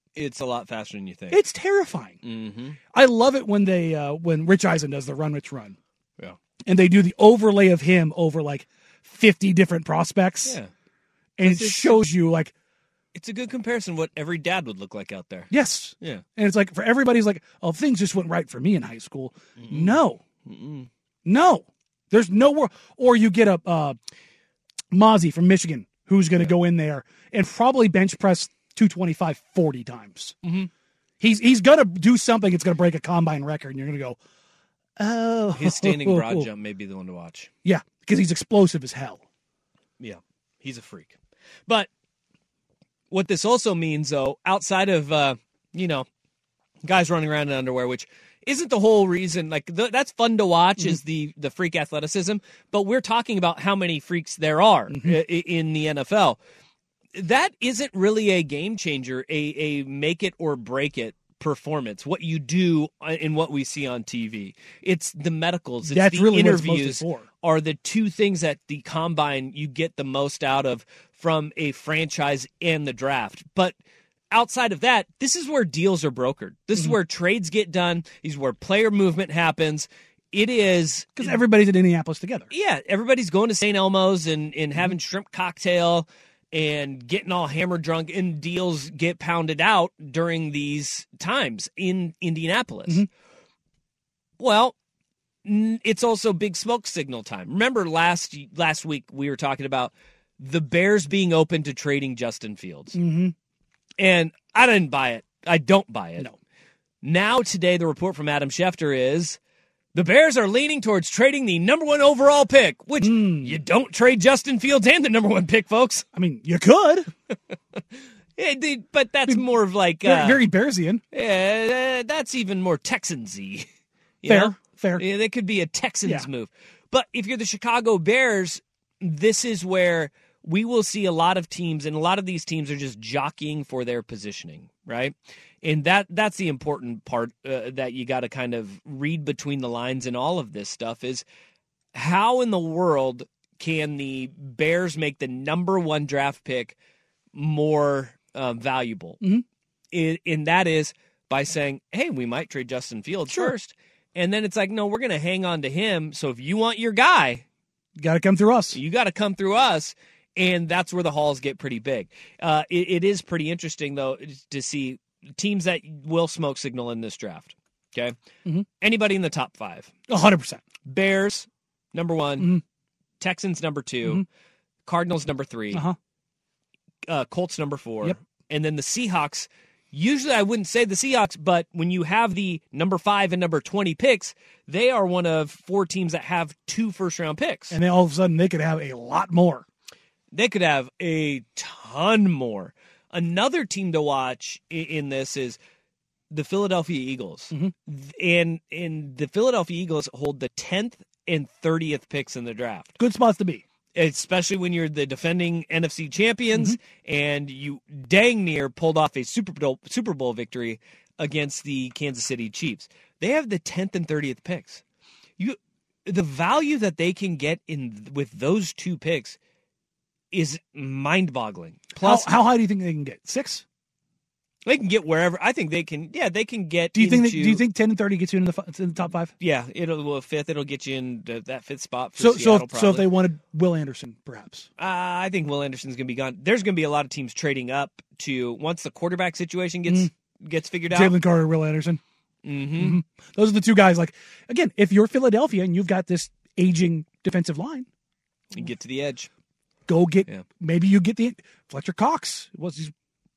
It's a lot faster than you think. it's terrifying mm-hmm. I love it when they uh when Rich Eisen does the run rich run Yeah. and they do the overlay of him over like 50 different prospects Yeah, and it This is- shows you like it's a good comparison. What every dad would look like out there. yes Yeah, And it's like for everybody's like, oh, things just went right for me in high school. No, no, there's no wor- Or you get a uh, Mozzie from Michigan who's going to go in there and probably bench press 225 40 times. Mm-hmm. He's he's going to do something. that's going to break a combine record, and you're going to go, oh, his standing broad jump may be the one to watch. Yeah, because he's explosive as hell. Yeah, he's a freak. But what this also means, though, outside of uh, you know guys running around in underwear, which isn't the whole reason. Like th- that's fun to watch Mm-hmm. is the the freak athleticism. But we're talking about how many freaks there are Mm-hmm. i- i- in the NFL. That isn't really a game changer, a a make it or break it performance. What you do uh, in what we see on TV, it's the medicals, it's That's the really what it's mostly interviews for. are the two things that the combine you get the most out of from a franchise and the draft. But outside of that, this is where deals are brokered. This is where trades get done. This is where player movement happens. It is Because everybody's in Indianapolis together. Mm-hmm. yeah, everybody's going to St. Elmo's and, and having shrimp cocktail and getting all hammered drunk, and deals get pounded out during these times in Indianapolis. Mm-hmm. Well, n- it's also big smoke signal time. Remember last last week we were talking about the Bears being open to trading Justin Fields, Mm-hmm. and I didn't buy it. I don't buy it. No. Now today, the report from Adam Schefter is the Bears are leaning towards trading the number one overall pick, which Hmm. you don't trade Justin Fields and the number one pick, folks. I mean, you could. Eh, they- But that's more of like Very, uh, very Bearsian. eh, that's even more Texansy. you Fair, know? fair. Yeah, that could be a Texans Yeah. move. But if you're the Chicago Bears, this is where we will see a lot of teams, and a lot of these teams are just jockeying for their positioning, right? and that that's the important part uh, that you got to kind of read between the lines in all of this stuff is how in the world can the Bears make the number one draft pick more uh, valuable? I- and that is by saying, "Hey, we might trade Justin Fields first. and then it's like, "No, we're going to hang on to him." So if you want your guy, Got to come through us. you got to come through us, and that's where the halls get pretty big. Uh, it, it is pretty interesting though to see teams that will smoke signal in this draft. Okay, anybody in the top five? A hundred percent. Bears number one, Texans number 2 Cardinals number 3 Uh-huh. uh, Colts number four, Yep. and then the Seahawks. Usually, I wouldn't say the Seahawks, but when you have the number five and number twenty picks, they are one of four teams that have two first round picks. And then all of a sudden they could have a lot more. they could have a ton more. Another team to watch i- in this is the Philadelphia Eagles, Mm-hmm. Th- and and the Philadelphia Eagles hold the tenth and thirtieth picks in the draft Good spots to be. especially when you're the defending NFC champions Mm-hmm. and you dang near pulled off a Super Bowl Super Bowl victory against the Kansas City Chiefs. They have the 10th and 30th picks. You the value that they can get in with those two picks is mind-boggling. Plus Plus, how, how high do you think they can get? Six? they can get wherever. I think they can yeah, they can get Do you think? That, into- do you think ten and thirty gets you into the, fi- to the top five? yeah, it'll well, fifth. It'll get you in th- that fifth spot. For So, so, Seattle, if, so if probably. they wanted Will Anderson, perhaps. Uh, I think Will Anderson's going to be gone. There's going to be a lot of teams trading up to once the quarterback situation gets gets figured out. Jalen Carter, Will Anderson. hmm Those are the two guys. Like again, if you're Philadelphia and you've got this aging defensive line, You get to the edge. go get. Yeah. Maybe you get the Fletcher Cox. Was he